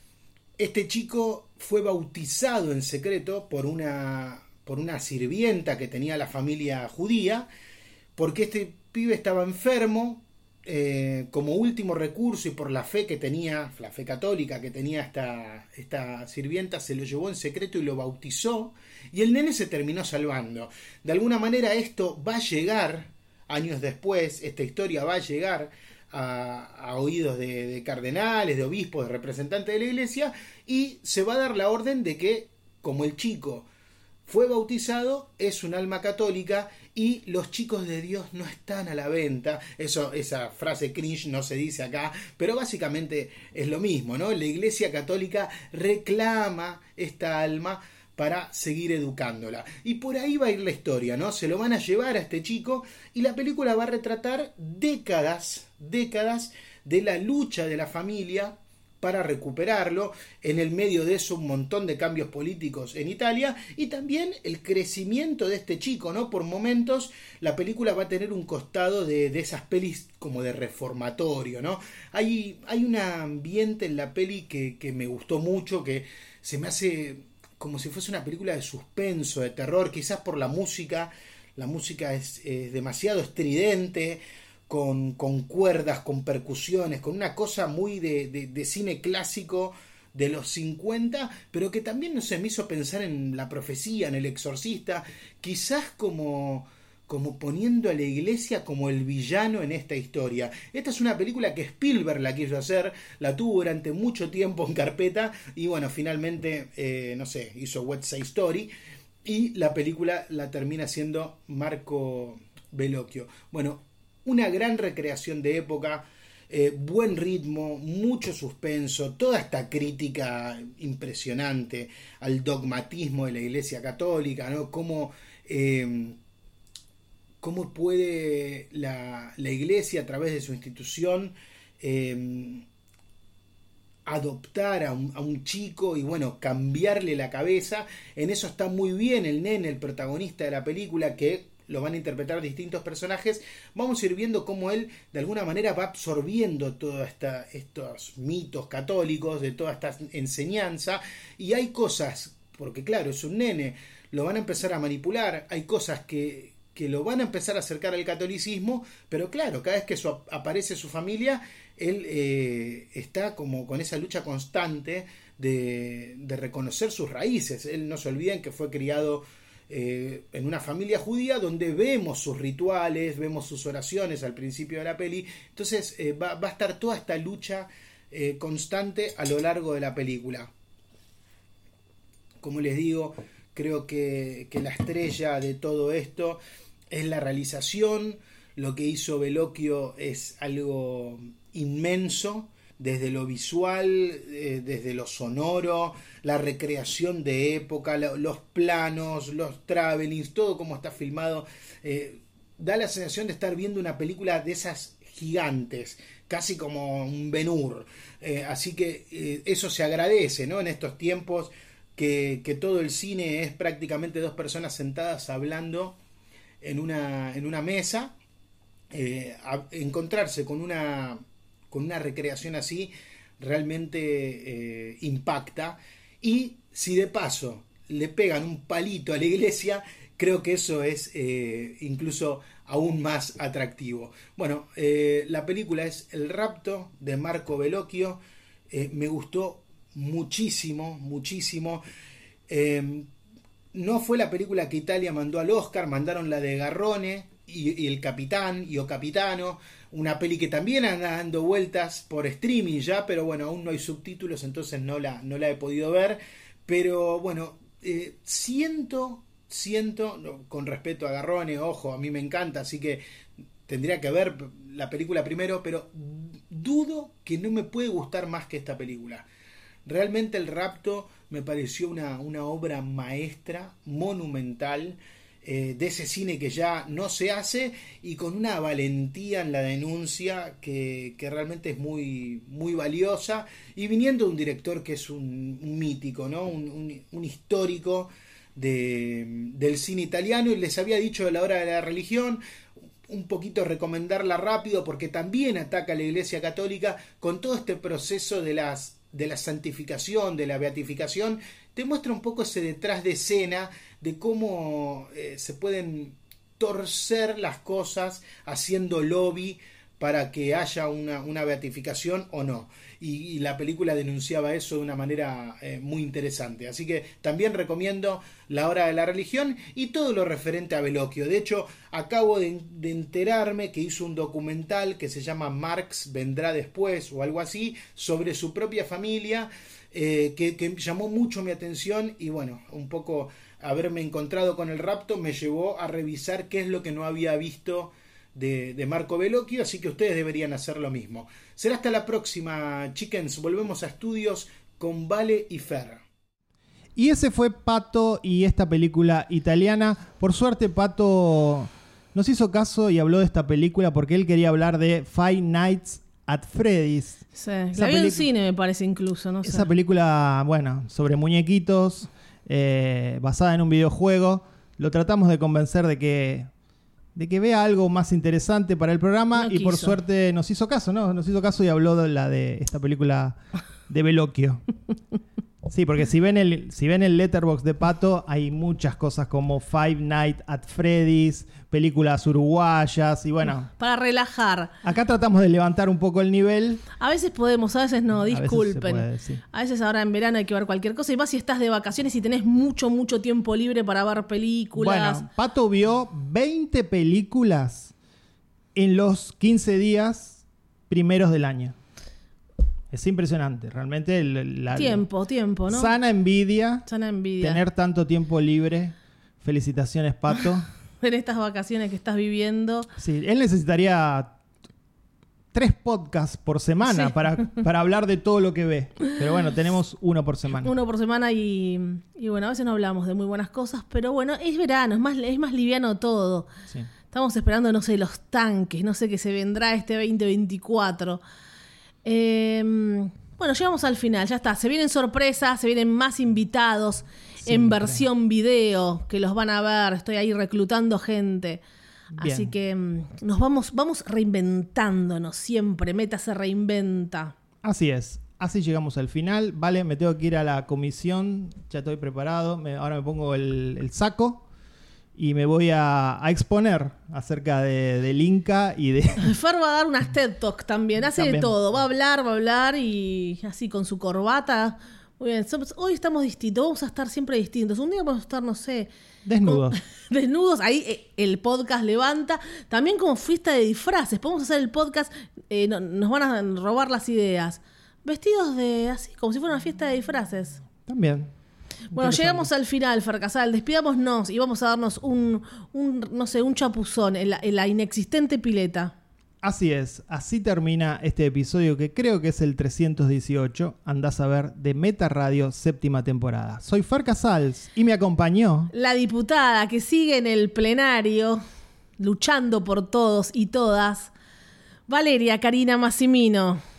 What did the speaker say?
Este chico fue bautizado en secreto por una, por una sirvienta que tenía la familia judía porque este pibe estaba enfermo eh, como último recurso y por la fe que tenía, la fe católica que tenía esta, esta sirvienta, se lo llevó en secreto y lo bautizó y el nene se terminó salvando. De alguna manera esto va a llegar años después, esta historia va a llegar a, oídos de, de cardenales, de obispos, de representantes de la iglesia y se va a dar la orden de que como el chico fue bautizado, es un alma católica y los chicos de Dios no están a la venta. Eso, esa frase cringe no se dice acá, pero básicamente es lo mismo, ¿no? La Iglesia Católica reclama esta alma para seguir educándola. Y por ahí va a ir la historia, ¿no? Se lo van a llevar a este chico y la película va a retratar décadas, décadas de la lucha de la familia para recuperarlo. En el medio de eso un montón de cambios políticos en Italia y también el crecimiento de este chico, ¿no? Por momentos la película va a tener un costado de, esas pelis como de reformatorio, ¿no? Hay, hay un ambiente en la peli que, que me gustó mucho, que se me hace como si fuese una película de suspenso, de terror, quizás por la música. La música es, es demasiado estridente, con, con, cuerdas, con percusiones, con una cosa muy de, de, cine clásico de los 50, pero que también no se me hizo pensar en la profecía, en el exorcista, quizás como, como poniendo a la iglesia como el villano en esta historia. Esta es una película que Spielberg la quiso hacer, la tuvo durante mucho tiempo en carpeta y bueno, finalmente, eh, no sé, hizo West Side Story y la película la termina siendo Marco Bellocchio. Bueno, una gran recreación de época, eh, buen ritmo, mucho suspenso, toda esta crítica impresionante al dogmatismo de la Iglesia Católica, ¿no? Cómo, eh, cómo puede la, Iglesia a través de su institución eh, adoptar a un, a un, chico y bueno, cambiarle la cabeza. En eso está muy bien el nene, el protagonista de la película, que lo van a interpretar distintos personajes, vamos a ir viendo cómo él de alguna manera va absorbiendo todos estos mitos católicos, de toda esta enseñanza, y hay cosas, porque claro, es un nene, lo van a empezar a manipular, hay cosas que, que lo van a empezar a acercar al catolicismo, pero claro, cada vez que aparece su familia, él eh, está como con esa lucha constante de, de reconocer sus raíces, él no se olviden que fue criado eh, en una familia judía donde vemos sus rituales, vemos sus oraciones al principio de la peli. Entonces eh, va, a estar toda esta lucha eh, constante a lo largo de la película. Como les digo, creo que, que la estrella de todo esto es la realización. Lo que hizo Veloquio es algo inmenso desde lo visual, eh, desde lo sonoro, la recreación de época, los planos, los travelings, todo como está filmado, eh, da la sensación de estar viendo una película de esas gigantes, casi como un Benur. Eh, así que eso se agradece, ¿no? En estos tiempos que, que, todo el cine es prácticamente dos personas sentadas hablando en una, en una mesa. encontrarse con una con una recreación así realmente eh, impacta. Y si de paso le pegan un palito a la iglesia, creo que eso es eh, incluso aún más atractivo. Bueno, eh, la película es El rapto de Marco Bellocchio. me gustó muchísimo, muchísimo. no fue la película que Italia mandó al Oscar, mandaron la de Garrone y el Capitán y O Capitano una peli que también anda dando vueltas por streaming ya, pero bueno, aún no hay subtítulos, entonces no la, no la he podido ver. Pero bueno, eh, siento, siento, con respeto a Garrone, ojo, a mí me encanta, así que tendría que ver la película primero, pero dudo que no me puede gustar más que esta película. Realmente el rapto me pareció una, una obra maestra, monumental. Eh, de ese cine que ya no se hace y con una valentía en la denuncia que, realmente es muy, muy valiosa y viniendo de un director que es un, mítico, ¿no? un, histórico del cine italiano y les había dicho de la hora de la religión un poquito recomendarla rápido porque también ataca a la Iglesia Católica con todo este proceso de las de la santificación, de la beatificación, te muestra un poco ese detrás de escena de cómo eh, se pueden torcer las cosas haciendo lobby para que haya una, beatificación o no. Y, la película denunciaba eso de una manera eh, muy interesante. Así que también recomiendo La Hora de la Religión y todo lo referente a Veloquio. De hecho, acabo de, enterarme que hizo un documental que se llama Marx vendrá después o algo así sobre su propia familia. Eh, que, que llamó mucho mi atención y bueno, un poco haberme encontrado con el rapto me llevó a revisar qué es lo que no había visto de, Marco Bellocchio, así que ustedes deberían hacer lo mismo. Será hasta la próxima, chickens. Volvemos a estudios con Vale y Fer. Y ese fue Pato y esta película italiana. Por suerte, Pato nos hizo caso y habló de esta película porque él quería hablar de Five Nights at Freddy's. Sí. Esa La vi en cine, me parece incluso, no sé. Esa película, bueno, sobre muñequitos, eh, basada en un videojuego. Lo tratamos de convencer de que, de que vea algo más interesante para el programa No y por suerte nos hizo caso, ¿no? Nos hizo caso y habló de la de esta película de Veloquio. Sí, porque si ven el, si ven el letterbox de Pato, hay muchas cosas como Five Nights at Freddy's, películas uruguayas y bueno, Para relajar. acá tratamos de levantar un poco el nivel. A veces podemos, a veces no, A veces se disculpen. puede, sí. A veces ahora en verano hay que ver cualquier cosa. Y más si estás de vacaciones y tenés mucho, mucho tiempo libre para ver películas. Bueno, Pato vio 20 películas en los 15 días primeros del año. Es impresionante, realmente. el- la- tiempo, tiempo, ¿no? Sana envidia Sana envidia. tener tanto tiempo libre. Felicitaciones, Pato. En estas vacaciones que estás viviendo. Sí, él necesitaría tres podcasts por semana Sí. para, para hablar de todo lo que ve. Pero bueno, tenemos uno por semana. Uno por semana y, y bueno, a veces no hablamos de muy buenas cosas, pero bueno, es verano, es más, es más liviano todo. Sí. Estamos esperando, no sé, los tanques, no sé qué se vendrá este 2024. Eh, bueno, llegamos al final, ya está. Se vienen sorpresas, se vienen más invitados en versión video que los van a ver. Estoy ahí reclutando gente. Bien. Así que mm, nos vamos, vamos reinventándonos siempre. Meta se reinventa. Así es. Así llegamos al final. Vale, me tengo que ir a la comisión. Ya estoy preparado. Me- ahora me pongo el, el saco y me voy a, a exponer acerca de, del Inca y de. Fer va a dar unas TED Talk también, hace de todo, va a hablar, va a hablar y así con su corbata. Muy bien, hoy estamos distintos, vamos a estar siempre distintos. Un día vamos a estar, no sé, Desnudos. desnudos, ahí eh, el podcast levanta. También como fiesta de disfraces, podemos hacer el podcast, eh, no- nos van a robar las ideas. Vestidos de así, como si fuera una fiesta de disfraces. También. Bueno, llegamos al final, Farcasal. Despidámonos y vamos a darnos un, un no sé, un chapuzón en la, en la inexistente pileta. Así es. Así termina este episodio que creo que es el 318. Andás a ver de Meta Radio, séptima temporada. Soy Fer Casals y me acompañó. La diputada que sigue en el plenario, luchando por todos y todas, Valeria Karina Massimino.